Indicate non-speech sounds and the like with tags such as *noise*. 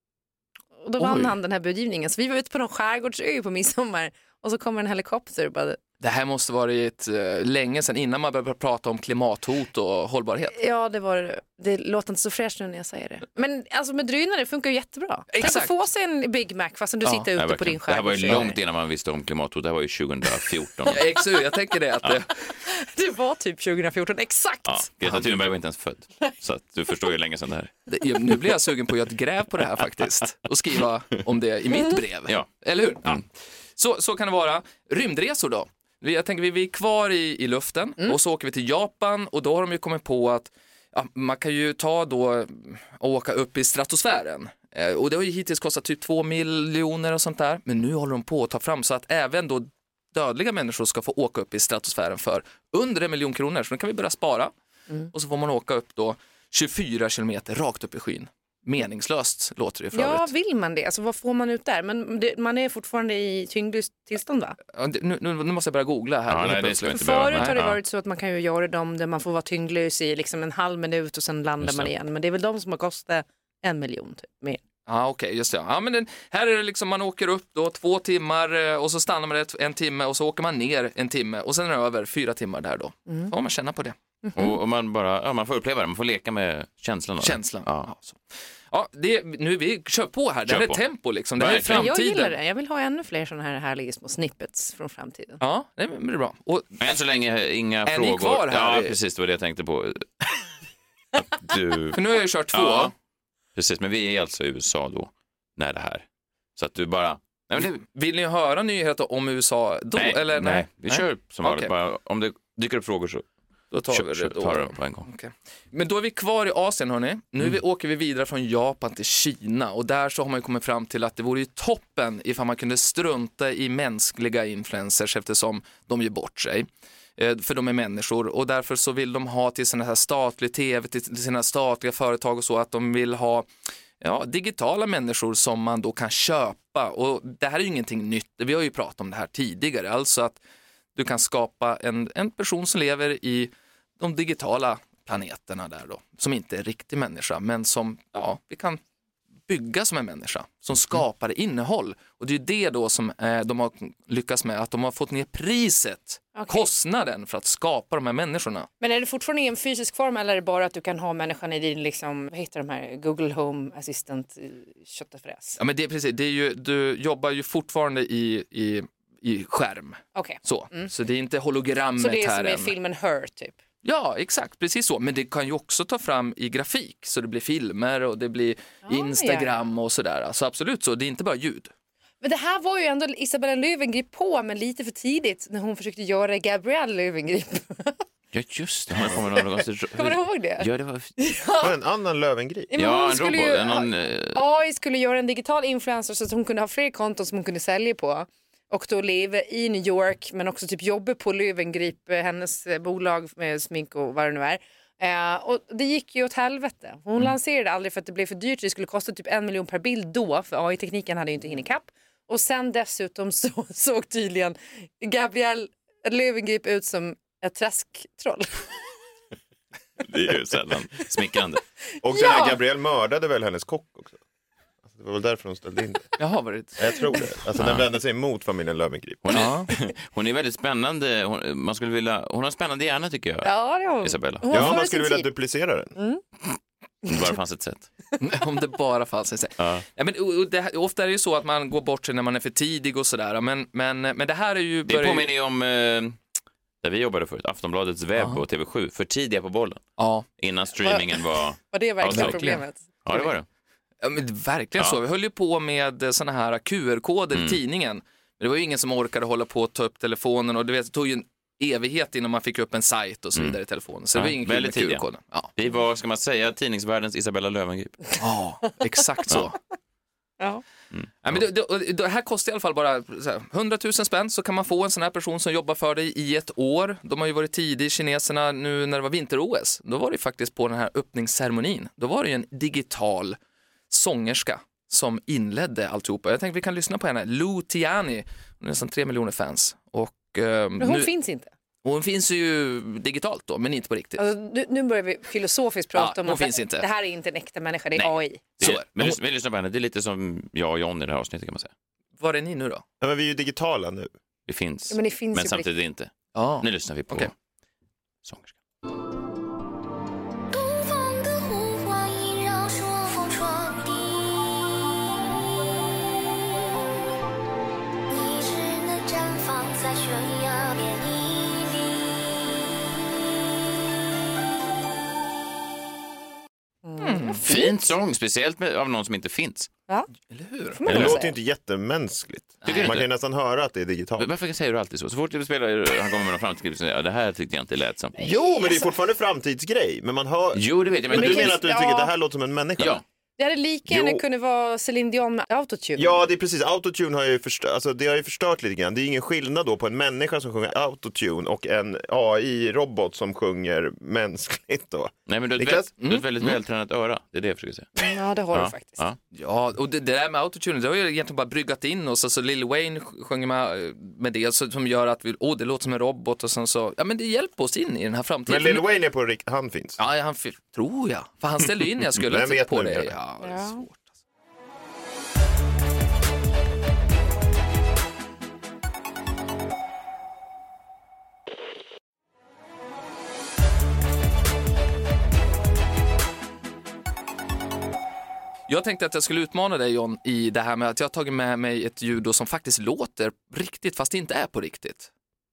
Och då vann Oj. han den här budgivningen så vi var ute på någon skärgårdsö på midsommar och så kommer en helikopter och bara, det här måste varit eh, länge sedan innan man började prata om klimathot och hållbarhet. ja det var det låter inte så fräscht nu när jag säger det. Men alltså med drynare funkar ju jättebra. Tänk Exakt. att få sig en Big Mac fastän du Ja, sitter Nej, ute på verkligen. din det här var skärgårdsö. ju långt innan man visste om klimathotet. Det här *laughs* var ju 2014. Ja, Exakt, Eh, jag tänker det att det, Det var typ 2014, exakt. Ja, Greta Thunberg var inte *laughs* ens född. Så att du förstår ju hur länge sedan det här är. det, nu blir jag sugen på att göra ett gräv på det här faktiskt och skriva om det i mitt brev. Ja. Eller hur? Ja. Så, så kan det vara. Rymdresor då? Vi- Jag tänker vi, vi är kvar i, i luften och så åker vi till Japan och då har de ju kommit på att ja, man kan ju ta då och åka upp i stratosfären. Eh, Och det har ju hittills kostat typ 2 miljoner och sånt där. Men nu håller de på att ta fram så att även då dödliga människor ska få åka upp i stratosfären för under en miljon kronor. Så nu kan vi börja spara. Och så får man åka upp då 24 kilometer rakt upp i skyn. Meningslöst låter det för Ja, övrigt. vill man det? Alltså, vad får man ut där? Men det, man är fortfarande i tyngdlyst tillstånd va? Ja, det- Nu, nu, nu måste jag börja googla här. Ja, helt nej, det ska plötsligt. vi inte behöva. Förut har det Nej, ja. varit så att man kan ju göra dem där man får vara tyngdlös i liksom en halv minut och sen landar Just man det. igen. Men det är väl de som har kostat en miljon typ, mer. Ja, okej, just det. Ja, men den, här är det liksom, man åker upp då två timmar eh, och så stannar man ett, en timme och så åker man ner en timme och sen är det över fyra timmar där då. Mm. Får man känna på det, Och, och man, bara, ja, man får uppleva det, man får leka med känslan. av det. känslan. Ja. Ja, så. ja det, nu vi kör på här, det Kör här är på. tempo liksom, det här är Verkligen. Jag framtiden. gillar det. Jag vill ha ännu fler sådana här härliga små snippets från framtiden. Ja, nej, men det är bra. Och, Än så länge inga Är ni frågor. kvar här? Ja, precis, det var det jag *laughs* tänkte på. Att Du... för nu har jag ju kört två. Ja. Precis, men vi är alltså i USA då, när det här. Så att du bara... Nej, men det, Vill ni höra nyheter om USA då? nej, eller, nej, vi kör som vanligt. Okej. Bara, om det dyker upp frågor så Då tar vi det Köp, då. tar den på en gång. Okej. Men då är vi kvar i Asien hörni. Nu vi, åker vi vidare från Japan till Kina och där så har man ju kommit fram till att det vore ju toppen ifall man kunde strunta i mänskliga influencers eftersom de gör bort sig. Eh, För de är människor och därför så vill de ha till sina här statliga tv, till till sina statliga företag och så att de vill ha ja, digitala människor som man då kan köpa. Och det här är ju ingenting nytt, vi har ju pratat om det här tidigare, alltså att du kan skapa en, en person som lever i de digitala planeterna där då, som inte är riktig människa, men som ja, vi kan bygga som en människa, Mm. som skapar innehåll. Och det är ju det då som eh, de har lyckats med, att de har fått ner priset, Okej. kostnaden för att skapa de här människorna. Men är det fortfarande i en fysisk form eller är det bara att du kan ha människan i din, liksom, vad heter de här, Google Home Assistant eh, köttfräs? Ja, men det är precis, det är ju, du jobbar ju fortfarande i, i, i skärm, Okej, så. Så det är inte hologrammet Mm. så det är här som i än. filmen Her typ? Ja, exakt, precis så. Men det kan ju också ta fram i grafik, så det blir filmer och det blir Ah, Instagram och sådär. Så absolut så, det är inte bara ljud. Men det här var ju ändå Isabella Löwengrip på men lite för tidigt när hon försökte göra Gabrielle Löwengrip. *laughs* Ja, just det. Man kommer någon gång. Kommer du ihåg det? Ja, det var... Var det en annan Lövengrip? Nej, men ja hon en skulle robot. ju- en Någon, eh, *laughs* AI skulle göra en digital influencer så att hon kunde ha fler konton som hon kunde sälja på och då leva i New York men också typ jobba på Löwengrip, eh, hennes eh, bolag med smink och vad det nu är. Eh, och det gick ju åt helvete. Hon lanserade aldrig för att det blev för dyrt. Det skulle kosta typ en miljon per bild då för AI-tekniken hade ju inte hinnit kapp. Och sen dessutom så *laughs* såg tydligen Gabrielle Löwengrip ut som ett träsktroll. det är ju sällan smickrande. Och Ja! den här Gabriel mördade väl hennes kock också? Alltså, det var väl därför hon ställde in det. Jaha, var det... Jag tror det. Alltså den vände sig emot familjen Lövengrip. Hon är, Ja. *laughs* hon är väldigt spännande. Hon, man skulle vilja, hon har en spännande hjärna tycker jag. Ja, det var Isabella. Hon var Ja, före man sin skulle vilja typ- tid. duplicera den. Om det bara fanns ett sätt. Om det bara fanns en säng. Ja. Ja, men, och, och det, här- ofta är det ju så att man går bort sig när man är för tidig och sådär. Men, men, men det här är ju... Det börjar ju- påminner ju om eh, där vi jobbade förut, Aftonbladets webb Aha. och TV7. För tidiga på bollen. Ja. Innan streamingen var... Var det verkligen verkligen. problemet? Ja, det var det. Ja, men verkligen Ja. Mm. så. Vi höll ju på med sådana här QR-koder i tidningen. Men det var ju ingen som orkade hålla på och ta upp telefonen och du vet, det tog ju en evighet innan man fick upp en sajt och så vidare i telefonen. Så det var Mm. Ja, ju ingen kul med väldigt tidiga. QR-koden. Ja. Vi var, ska man säga, tidningsvärldens Isabella Löwengrip. ja, exakt så. Ja. Ja, men det, det, och det här kostar i alla fall bara så här, 100 000 spänn så kan man få en sån här person som jobbar för dig i ett år. De har ju varit tidig, kineserna, nu när det var vinter-OS. Då var det ju faktiskt på den här öppningsceremonin. Då var det ju en digital sångerska som inledde alltihopa. Jag tänkte vi kan lyssna på henne, Lou Tiani. Hon har nästan 3 miljoner fans. Och, eh, Men hon nu, finns inte. hon finns ju digitalt då, men inte på riktigt. Alltså, nu, nu börjar vi filosofiskt prata Ja, om hon att finns inte. det här är inte en äkta människa, det är Nej. AI. Det, Så är det. men lys- vi lyssnar på henne. Det är lite som jag och John i det här avsnittet kan man säga. Var är ni nu då? Ja, men vi är ju digitala nu. Det finns, Ja, men det finns ju på samtidigt inte. Ja. Nu lyssnar vi på Okej. sångerskan. 东方的呼唤萦绕朔风传递，你只能绽放在悬崖边屹立。 Fint sång, speciellt med, av någon som inte finns. Ja, Eller hur? får man Det väl låter ju säga. inte jättemänskligt. Tycker du Man kan ju inte? nästan höra att det är digitalt. Varför säger du alltid så? Så fort du spelar, han kommer med någon framtidsgrej, så säger jag, det här tyckte jag inte lät som. Jo, men det är fortfarande framtidsgrej. Men man hör... Jo, det vet jag, men, Men du du... menar att du Ja. tycker att det här låter som en människa? Ja, Det hade lika gärna Jo. kunnat vara Celine Dion med autotune. Ja, det är precis. Autotune har ju, förstö- alltså, det har ju förstört lite grann. Det är ingen skillnad då på en människa som sjunger autotune och en AI-robot som sjunger mänskligt då. Nej, men du har ett, Niklas? väl, du har ett väldigt vältränat öra. Det är det jag försöker säga. ja Mm. det har du Ja, faktiskt. ja. Ja, och det, det där med autotune, det har ju egentligen bara bryggat in oss. Alltså Lil Wayne sj- sjunger med, med det så, som gör att vi, åh det låter som en robot och sen så, ja men det hjälper oss in i den här framtiden. Men Lil Wayne är på rikt... Han finns. Ja, han fi- tror jag. För han ställde ju in jag skulle Vem vet på nu? det. Ja, det är Ja. svårt. Alltså. Jag tänkte att jag skulle utmana dig John i det här med att jag har tagit med mig ett ljud då som faktiskt låter riktigt fast det inte är på riktigt.